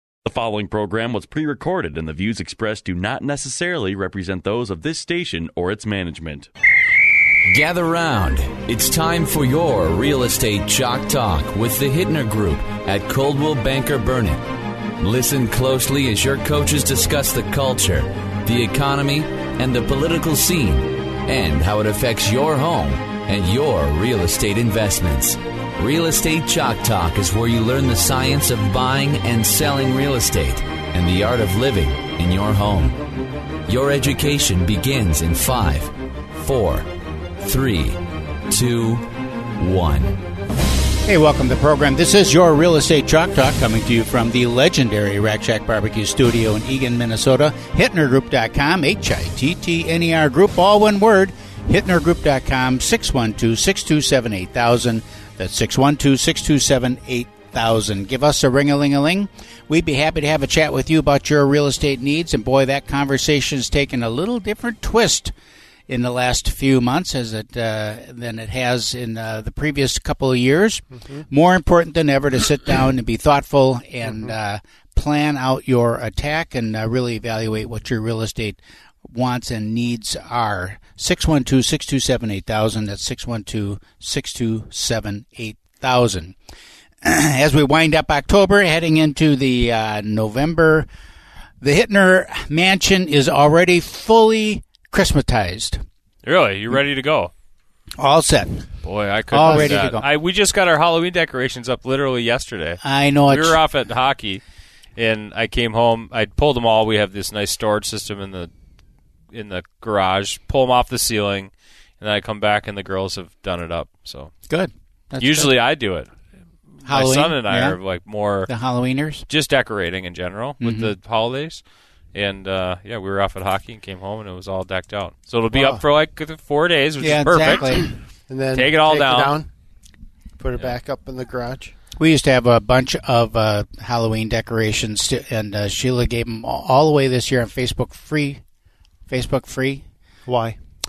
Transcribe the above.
The following program was pre recorded, and the views expressed do not necessarily represent those of this station or its management. Gather round. It's time for your real estate chalk talk with the Hittner Group at Coldwell Banker Burnett. Listen closely as your coaches discuss the culture, the economy, and the political scene, and how it affects your home and your real estate investments. Real Estate Chalk Talk is where you learn the science of buying and selling real estate and the art of living in your home. Your education begins in five, four, three, two, one. Hey, welcome to the program. This is your Real Estate Chalk Talk coming to you from the legendary Rack Shack Barbecue Studio in Eagan, Minnesota. HittnerGroup.com, H I T T N E R Group, all one word. HittnerGroup.com, 612 627 8000. That's 612 627 8000. Give us a ring a ling a ling. We'd be happy to have a chat with you about your real estate needs. And boy, that conversation's taken a little different twist in the last few months as it uh, than it has in uh, the previous couple of years. Mm-hmm. More important than ever to sit down and be thoughtful and uh, plan out your attack and uh, really evaluate what your real estate wants and needs are. 612 627 8000. That's 612 627 8000. As we wind up October, heading into the uh, November, the Hittner Mansion is already fully Christmatized. Really, you're ready to go? All set. Boy, I couldn't. All ready to go. I we just got our Halloween decorations up literally yesterday. I know we were off at hockey, and I came home. I pulled them all. We have this nice storage system in the in the garage. Pull them off the ceiling, and then I come back, and the girls have done it up. So good. That's usually I do it. Halloween, My son and I yeah. are like more the Halloweeners. just decorating in general with Mhm. the holidays. And uh, yeah, we were off at hockey and came home, and it was all decked out. So it'll be Wow. up for like four days, which Yeah, is perfect. exactly. and then Take it all down. put it Yeah. back up in the garage. We used to have a bunch of uh, Halloween decorations, to, and uh, Sheila gave them all, all the way this year on Facebook free. Facebook free Why?